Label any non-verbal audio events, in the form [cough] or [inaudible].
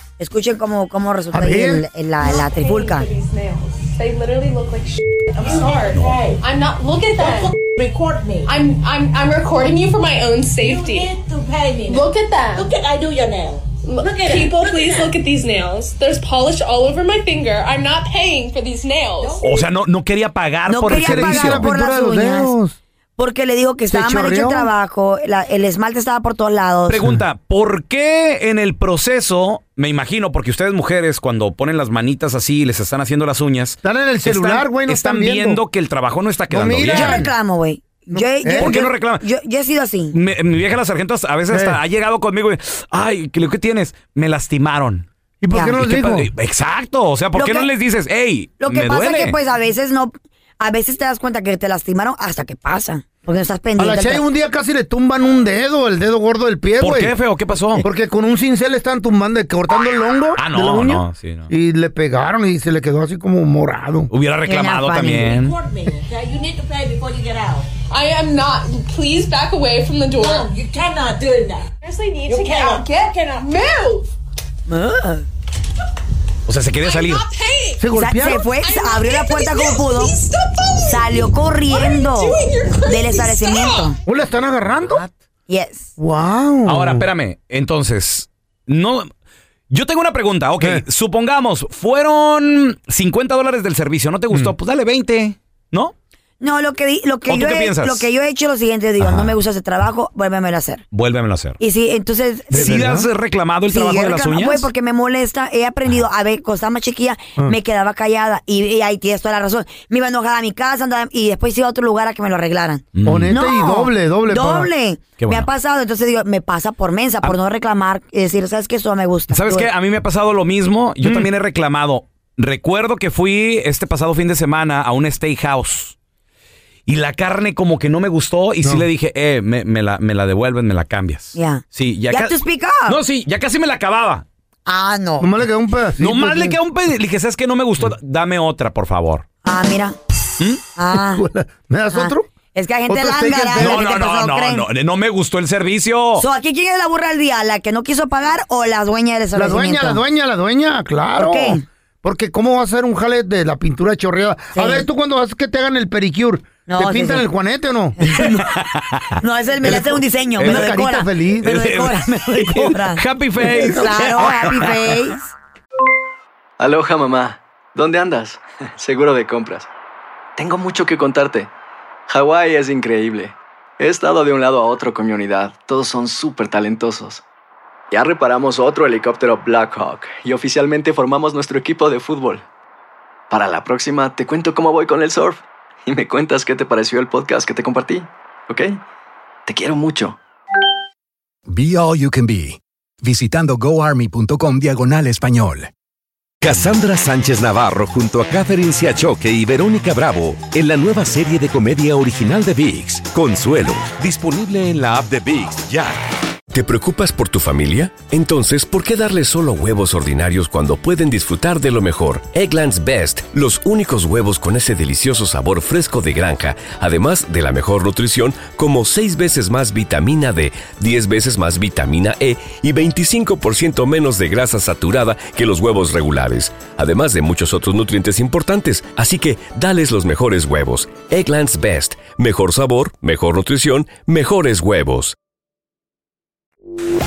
Escuchen cómo, cómo resulta A ahí ver. el- el- la, la trifulca. They literally look like shit. I'm sorry. I'm not. Look at that. Record me. I'm I'm I'm recording you for my own safety. need to pay me. Look at that. Look at I do your nail. Look at it. People, Look at please that. look at these nails. There's polish all over my finger. I'm not paying for these nails. O sea, no, no quería pagar No por el quería ¿Qué le pagar hice servicio. la por pintura las de los uñas. dedos? Porque le dijo que Se estaba mal hecho el chorreó. trabajo, la- el esmalte estaba por todos lados. [laughs] Pregunta, ¿por qué en el proceso, me imagino, porque ustedes mujeres cuando ponen las manitas así y les están haciendo las uñas, Están en el celular, güey, no están están viendo. que el trabajo no está quedando miran. yo bien. reclamo, güey. Yo- ¿Eh? yo- ¿Por qué yo- no reclama? Yo, yo he sido así. Me- mi vieja la sargento hasta- a veces Eh. hasta ha llegado conmigo y, ay, ¿qué lo que tienes? Me lastimaron. ¿Y por Ya. qué no ¿Y los qué dijo? pa- Exacto, o sea, ¿por Lo qué no que- les dices, hey, Lo que me pasa duele? es que pues a veces no, a veces te das cuenta que te lastimaron hasta que pasa. Porque no estás A pendiente. la del Chay tra- un día casi le tumban un dedo, el dedo gordo del pie, ¿Por güey. qué, feo? ¿Qué pasó? Porque con un cincel estaban tumbando, cortando el hongo. Ah, de no, la uña, no, sí, no. Y le pegaron y se le quedó así como morado. Hubiera reclamado Fanny. también. Record me. Okay, you need to pay before you get out. I am not. Please back away from the door. No, you cannot do that. Seriously, need You to get cannot. out. Get cannot. Move. Ah. O sea, se quería I'm salir. not paying. ¿Se O sea, golpearon? se fue, I'm not abrió la paying for these puerta como nails. pudo, Please stop following salió me. corriendo What are you doing? You're crazy. del establecimiento. Stop. ¿O la están agarrando? Yes. ¡Wow! Ahora, espérame. Entonces, no. Yo tengo una pregunta. Ok, Eh. supongamos, fueron 50 dólares del servicio. ¿No te gustó? Pues dale 20, ¿no? No, lo que, di- lo ¿O que tú yo qué he, piensas? lo que yo he hecho es lo siguiente, digo, Ajá. no me gusta ese trabajo, vuélvemelo a hacer. Vuélvemelo a hacer. Y sí, entonces ¿Sí verdad? has reclamado el Sí, trabajo yo de las reclamo, uñas? Ah. güey, pues, porque me molesta. He aprendido, a ver, cuando estaba más chiquilla, me quedaba callada. Y, y ahí tienes toda la razón. Me iba enojada a mi casa andaba- y después iba a otro lugar a que me lo arreglaran. Honesta y doble, doble. para- Doble. Mm. Me Qué bueno. Ah. ha pasado, entonces digo, me pasa por mensa, por no reclamar y decir, ¿sabes qué? Eso no me gusta. ¿Sabes Yo- qué? Ah, A mí me ha pasado lo mismo. Yo también he reclamado. Recuerdo que fui este pasado fin de semana a un steakhouse. Y la carne como que no me gustó y sí le dije, eh, me, me la, me la devuelven, me la cambias. Ya. Sí, ya You ca- have to speak up. No, sí, ya casi me la acababa. Ah, no. Nomás le quedó un pedacito. Nomás le sí. queda un pedacito. Le dije, ¿sabes qué? No me gustó. Dame otra, por favor. Ah, mira. ¿Mm? Ah. [laughs] ¿Pues ¿Me das otro? Es que hay gente lángara. No, no, no, no, no, no me gustó [laughs] el servicio. So, ¿Aquí quién es la burra del día? ¿La que no quiso pagar o la dueña del La establecimiento? dueña, la dueña, la dueña, claro. ¿Por qué? Porque cómo va a ser un jale de la pintura chorreada. A ver, tú cuando vas que te hagan el pericure, No, ¿te sí, pintan sí. el juanete o no? No, es el me le hace un diseño. Es me lo una carita decora, feliz. Me lo decora, [laughs] me lo decora. Happy [laughs] face. [laughs] Claro, happy face. Aloha mamá, ¿dónde andas? Seguro de compras. Tengo mucho que contarte. Hawái es increíble. He estado de un lado a otro con mi unidad. Todos son súper talentosos. Ya reparamos otro helicóptero Blackhawk y oficialmente formamos nuestro equipo de fútbol. Para la próxima te cuento cómo voy con el surf y me cuentas qué te pareció el podcast que te compartí, ¿ok? Te quiero mucho. Be All You Can Be, visitando goarmy.com diagonal español. Cassandra Sánchez Navarro junto a Catherine Siachoque y Verónica Bravo en la nueva serie de comedia original de VIX, Consuelo, disponible en la app de VIX ya. ¿Te preocupas por tu familia? Entonces, ¿por qué darles solo huevos ordinarios cuando pueden disfrutar de lo mejor? Eggland's Best, los únicos huevos con ese delicioso sabor fresco de granja, además de la mejor nutrición, como 6 veces más vitamina D, 10 veces más vitamina E y 25% menos de grasa saturada que los huevos regulares, además de muchos otros nutrientes importantes. Así que, dales los mejores huevos. Eggland's Best, mejor sabor, mejor nutrición, mejores huevos.